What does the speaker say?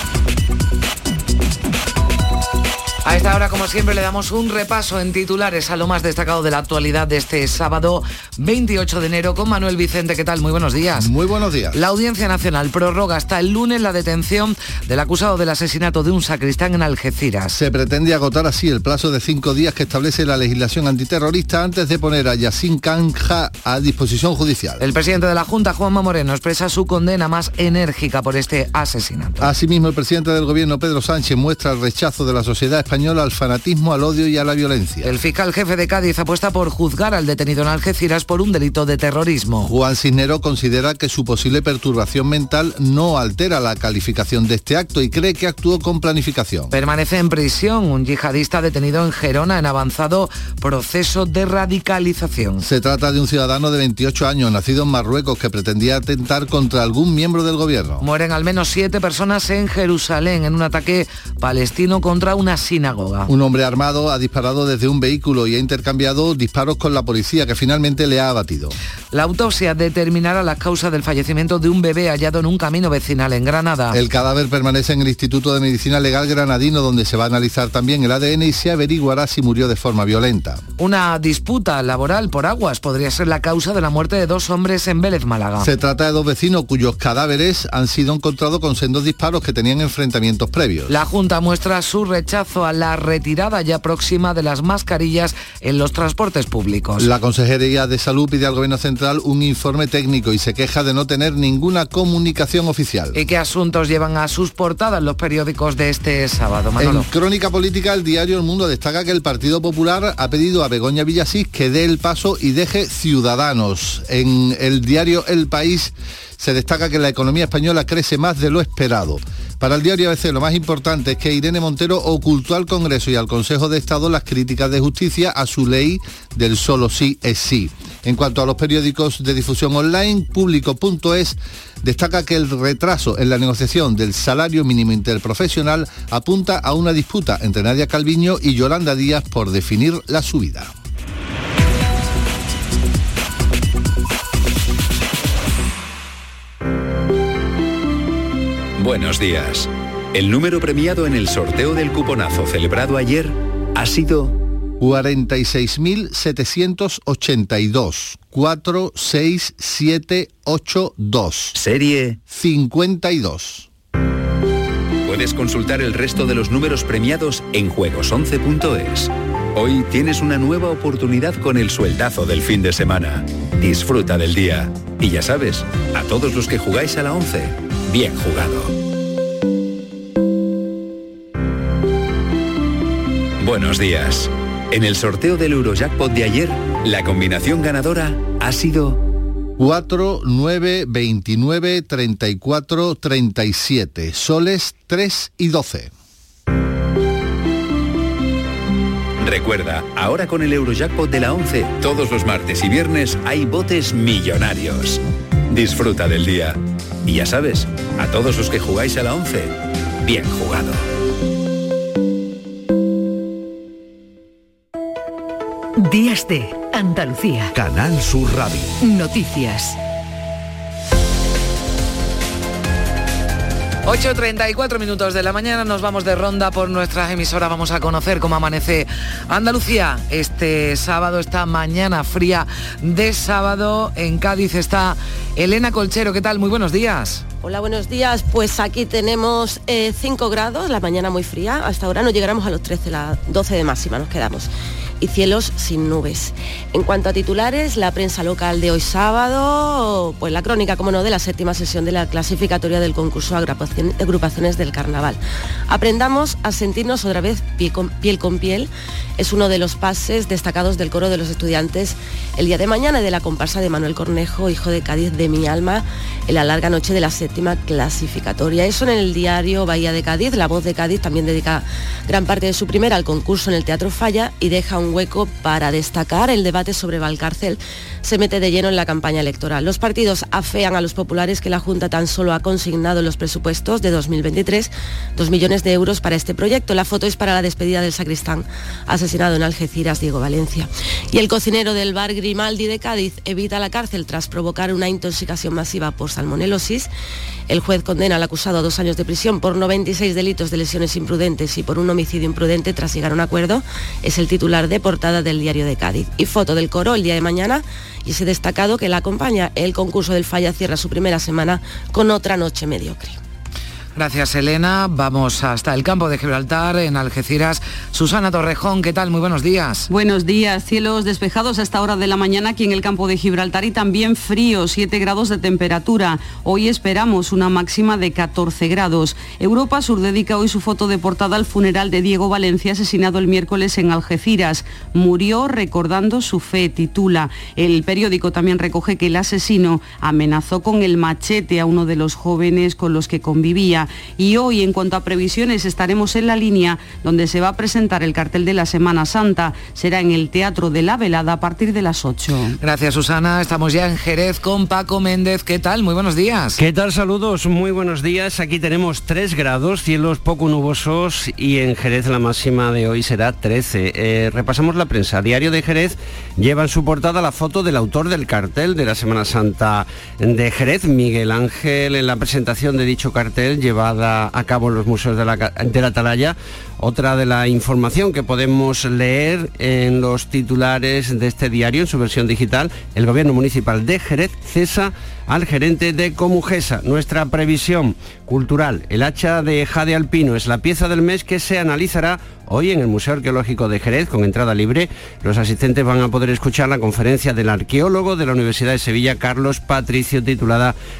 A esta hora, como siempre, le damos un repaso en titulares a lo más destacado de la actualidad de este sábado 28 de enero con Manuel Vicente. ¿Qué tal? Muy buenos días. Muy buenos días. La Audiencia Nacional prorroga hasta el lunes la detención del acusado del asesinato de un sacristán en Algeciras. Se pretende agotar así el plazo de cinco días que establece la legislación antiterrorista antes de poner a Yassin Canja a disposición judicial. El presidente de la Junta, Juanma Moreno, expresa su condena más enérgica por este asesinato. Asimismo, el presidente del gobierno, Pedro Sánchez, muestra el rechazo de la sociedad española al fanatismo, al odio y a la violencia. El fiscal jefe de Cádiz apuesta por juzgar al detenido en Algeciras por un delito de terrorismo. Juan Cisnero considera que su posible perturbación mental no altera la calificación de este acto y cree que actuó con planificación. Permanece en prisión un yihadista detenido en Gerona en avanzado proceso de radicalización. Se trata de un ciudadano de 28 años, nacido en Marruecos, que pretendía atentar contra algún miembro del gobierno. Mueren al menos siete personas en Jerusalén en un ataque palestino contra una sinagoga. Un hombre armado ha disparado desde un vehículo y ha intercambiado disparos con la policía que finalmente le ha abatido. La autopsia determinará las causas del fallecimiento de un bebé hallado en un camino vecinal en Granada. El cadáver permanece en el Instituto de Medicina Legal Granadino donde se va a analizar también el ADN y se averiguará si murió de forma violenta. Una disputa laboral por aguas podría ser la causa de la muerte de dos hombres en Vélez, Málaga. Se trata de dos vecinos cuyos cadáveres han sido encontrados con sendos disparos que tenían enfrentamientos previos. La Junta muestra su rechazo a la retirada ya próxima de las mascarillas en los transportes públicos. La Consejería de Salud pide al Gobierno Central un informe técnico y se queja de no tener ninguna comunicación oficial. ¿Y qué asuntos llevan a sus portadas los periódicos de este sábado, Manolo? En Crónica Política, el diario El Mundo destaca que el Partido Popular ha pedido a Begoña Villasís que dé el paso y deje Ciudadanos. En el diario El País se destaca que la economía española crece más de lo esperado. Para el diario ABC lo más importante es que Irene Montero ocultó al Congreso y al Consejo de Estado las críticas de justicia a su ley del solo sí es sí. En cuanto a los periódicos de difusión online, público.es destaca que el retraso en la negociación del salario mínimo interprofesional apunta a una disputa entre Nadia Calviño y Yolanda Díaz por definir la subida. Buenos días. El número premiado en el sorteo del cuponazo celebrado ayer ha sido 46.782 46782. Serie 52. Puedes consultar el resto de los números premiados en juegos11.es. Hoy tienes una nueva oportunidad con el sueldazo del fin de semana. Disfruta del día. Y ya sabes, a todos los que jugáis a la 11, bien jugado. Buenos días. En el sorteo del Eurojackpot de ayer, la combinación ganadora ha sido 4, 9, 29, 34, 37. Soles 3 y 12. Recuerda, ahora con el Eurojackpot de la 11, todos los martes y viernes hay botes millonarios. Disfruta del día. Y ya sabes, a todos los que jugáis a la 11, bien jugado. Días de Andalucía. Canal Sur Radio. Noticias. 8.34 minutos de la mañana nos vamos de ronda por nuestra emisora. Vamos a conocer cómo amanece Andalucía este sábado, esta mañana fría de sábado. En Cádiz está Elena Colchero. ¿Qué tal? Muy buenos días. Hola, buenos días. Pues aquí tenemos 5 eh, grados, la mañana muy fría. Hasta ahora no llegaremos a los 13, las 12 de máxima, nos quedamos y cielos sin nubes. En cuanto a titulares, la prensa local de hoy sábado, pues la crónica, como no, de la séptima sesión de la clasificatoria del concurso Agrupaciones del Carnaval. Aprendamos a sentirnos otra vez piel con, piel. Es uno de los pases destacados del coro de los estudiantes el día de mañana y de la comparsa de Manuel Cornejo, hijo de Cádiz de mi alma, en la larga noche de la séptima clasificatoria. Eso en el diario Bahía de Cádiz. La voz de Cádiz también dedica gran parte de su primera al concurso en el Teatro Falla y deja un un hueco para destacar el debate sobre Valcárcel se mete de lleno en la campaña electoral. Los partidos afean a los populares que la Junta tan solo ha consignado en los presupuestos de 2023 dos millones de euros para este proyecto. La foto es para la despedida del sacristán asesinado en Algeciras, Diego Valencia. Y el cocinero del bar Grimaldi de Cádiz evita la cárcel tras provocar una intoxicación masiva por salmonelosis. El juez condena al acusado a dos años de prisión por 96 delitos de lesiones imprudentes y por un homicidio imprudente tras llegar a un acuerdo. Es el titular de portada del diario de Cádiz. Y foto del coro el día de mañana y ese destacado que la acompaña. El concurso del Falla cierra su primera semana con otra noche mediocre. Gracias, Elena. Vamos hasta el campo de Gibraltar, en Algeciras. Susana Torrejón, ¿qué tal? Muy buenos días. Buenos días. Cielos despejados a esta hora de la mañana aquí en el campo de Gibraltar y también frío, 7 grados de temperatura. Hoy esperamos una máxima de 14 grados. Europa Sur dedica hoy su foto de portada al funeral de Diego Valencia, asesinado el miércoles en Algeciras. Murió recordando su fe, titula. El periódico también recoge que el asesino amenazó con el machete a uno de los jóvenes con los que convivía y hoy en cuanto a previsiones estaremos en la línea donde se va a presentar el cartel de la Semana Santa. Será en el Teatro de la Velada a partir de las 8. Gracias Susana, estamos ya en Jerez con Paco Méndez. ¿Qué tal? Muy buenos días. ¿Qué tal? Saludos, muy buenos días. Aquí tenemos 3 grados, cielos poco nubosos y en Jerez la máxima de hoy será 13. Eh, repasamos la prensa. Diario de Jerez lleva en su portada la foto del autor del cartel de la Semana Santa de Jerez, Miguel Ángel, en la presentación de dicho cartel a cabo en los museos de la, de la Atalaya. Otra de la información que podemos leer en los titulares de este diario, en su versión digital, el Gobierno Municipal de Jerez cesa al gerente de Comujesa. Nuestra previsión cultural, el hacha de Jade Alpino, es la pieza del mes que se analizará hoy en el Museo Arqueológico de Jerez con entrada libre. Los asistentes van a poder escuchar la conferencia del arqueólogo de la Universidad de Sevilla, Carlos Patricio, titulada